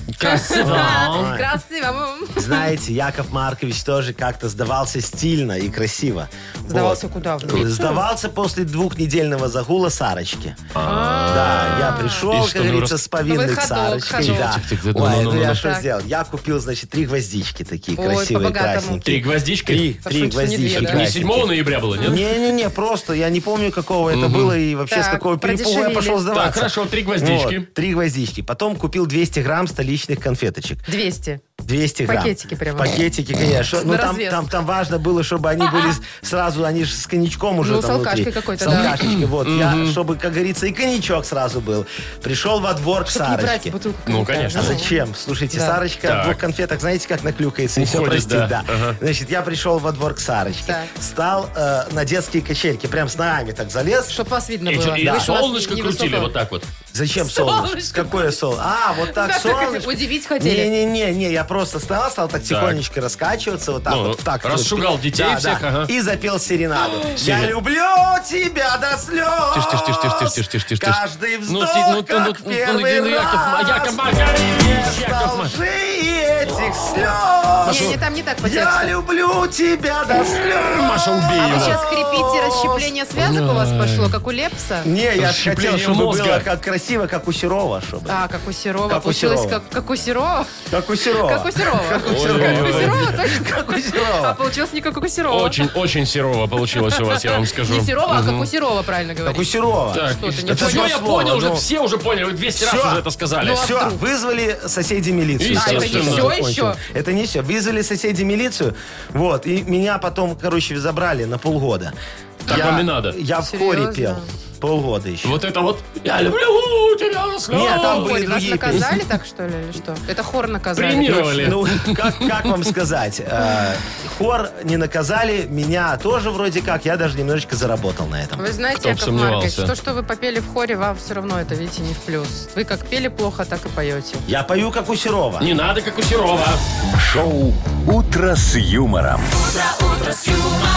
Красиво. Красиво. Знаете, Яков Маркович тоже как-то сдавался стильно и красиво. Сдавался куда? В милицию? Сдавался после двухнедельного загула Сарочки. Да, А. я И пришел, как что, ну, говорится, рас- с повинной Ну, к вы ходок, Сарочке. ходок. Да. Тих, тих, тих, Ой, ну, ну ну, я ну. что Так. сделал? Я купил, значит, три гвоздички такие Ой, красивые, по-богатому. Три красненькие. гвоздички? Три, Потому три что не две, гвоздички. да? Так не 7 красненькие. ноября было, нет? Не-не-не, просто я не помню, какого это было и вообще с Так, какого перепуга я продешевели. пошел сдаваться. Так, хорошо, три гвоздички. Вот, три гвоздички. Потом купил 200 грамм столичных конфеточек. 200. 200 грамм. Пакетики прямо. В Пакетики, конечно. Ну, На там, развес. там, там важно было, чтобы они были с- сразу, они же с коньячком уже Ну, с там внутри. алкашкой какой-то, С да. алкашечкой, вот. Я, чтобы, как говорится, и коньячок сразу был. Пришел во двор к Чтоб не брать Сарочке. бутылку. Ну, какую-то. конечно. А зачем? Слушайте, Да. Сарочка Так. в двух конфетах, знаете, как наклюкается и все Уходит, да. простит, да. Ага. Значит, я пришел во двор к Сарочке, Так. стал э, на детские качельки, прям с ногами так залез. Чтоб вас видно И, было. и Вы ж у нас солнышко не крутили высоко. вот так вот. Зачем солнышко? Солнышко. Какое солнышко? А, вот так Да, так это солнышко. удивить хотели. Не-не-не, не, я просто стал, стал так тихонечко раскачиваться, вот так Ну, вот. в такт. расшугал детей Да, всех, да. ага. И запел серенаду. Я Серен- люблю тебя до слез. Тише, тише, тише, тише, тише, тише, тише, тише. Каждый Ну, вздох, ти- ну, ты- ну, как ну, ну, первый ну, Яков Ма- раз. Яков Маркович, Яков Маркович. Лжи этих слез. Не, не, там не так по Я тексту. люблю тебя до слез. Маша, убей А вы его. сейчас хрипите, расщепление связок у вас пошло, как у Лепса? Не, я ж Расщепление хотел, чтобы мозга. было как красиво, как у Серова, чтобы. А, как у Серова. Как у Получилось Серова. Как, как у Серова. Как у Серова. Как у Серова. Как у Серова. Серова, точно. Как у А Серова. получилось не как у Серова. Очень, очень серово получилось у вас, я вам скажу. Не Серова, а как Мгм. у Серова, правильно Как у говорить. Серова. Так, Что ты не это понял? всё я Слово, понял, уже ну. все уже поняли, вы 200 раз Всё. уже это сказали. Ну, а- Все, вдруг? вызвали соседи милицию. Естественно. А, это не всё ещё? Это не все. Вызвали соседи милицию. Вот. И меня потом, короче, забрали на полгода. Так я, вам и надо. Я в хоре Серьезно? пел. Полгода еще. Вот это вот. Я люблю тебя, Рослав! Нет, там Ой, были вас другие наказали так, что ли, или что? Это хор наказали. Премировали. Ну, как, как вам сказать? Э, Хор не наказали, меня тоже вроде как. Я даже немножечко заработал на этом. Вы знаете, Кто б Яков сомневался. Маркович, то, что вы попели в хоре, вам все равно это, видите, не в плюс. Вы как пели плохо, так и поете. Я пою, как у Серова. Не надо, как у Серова. Шоу «Утро с юмором».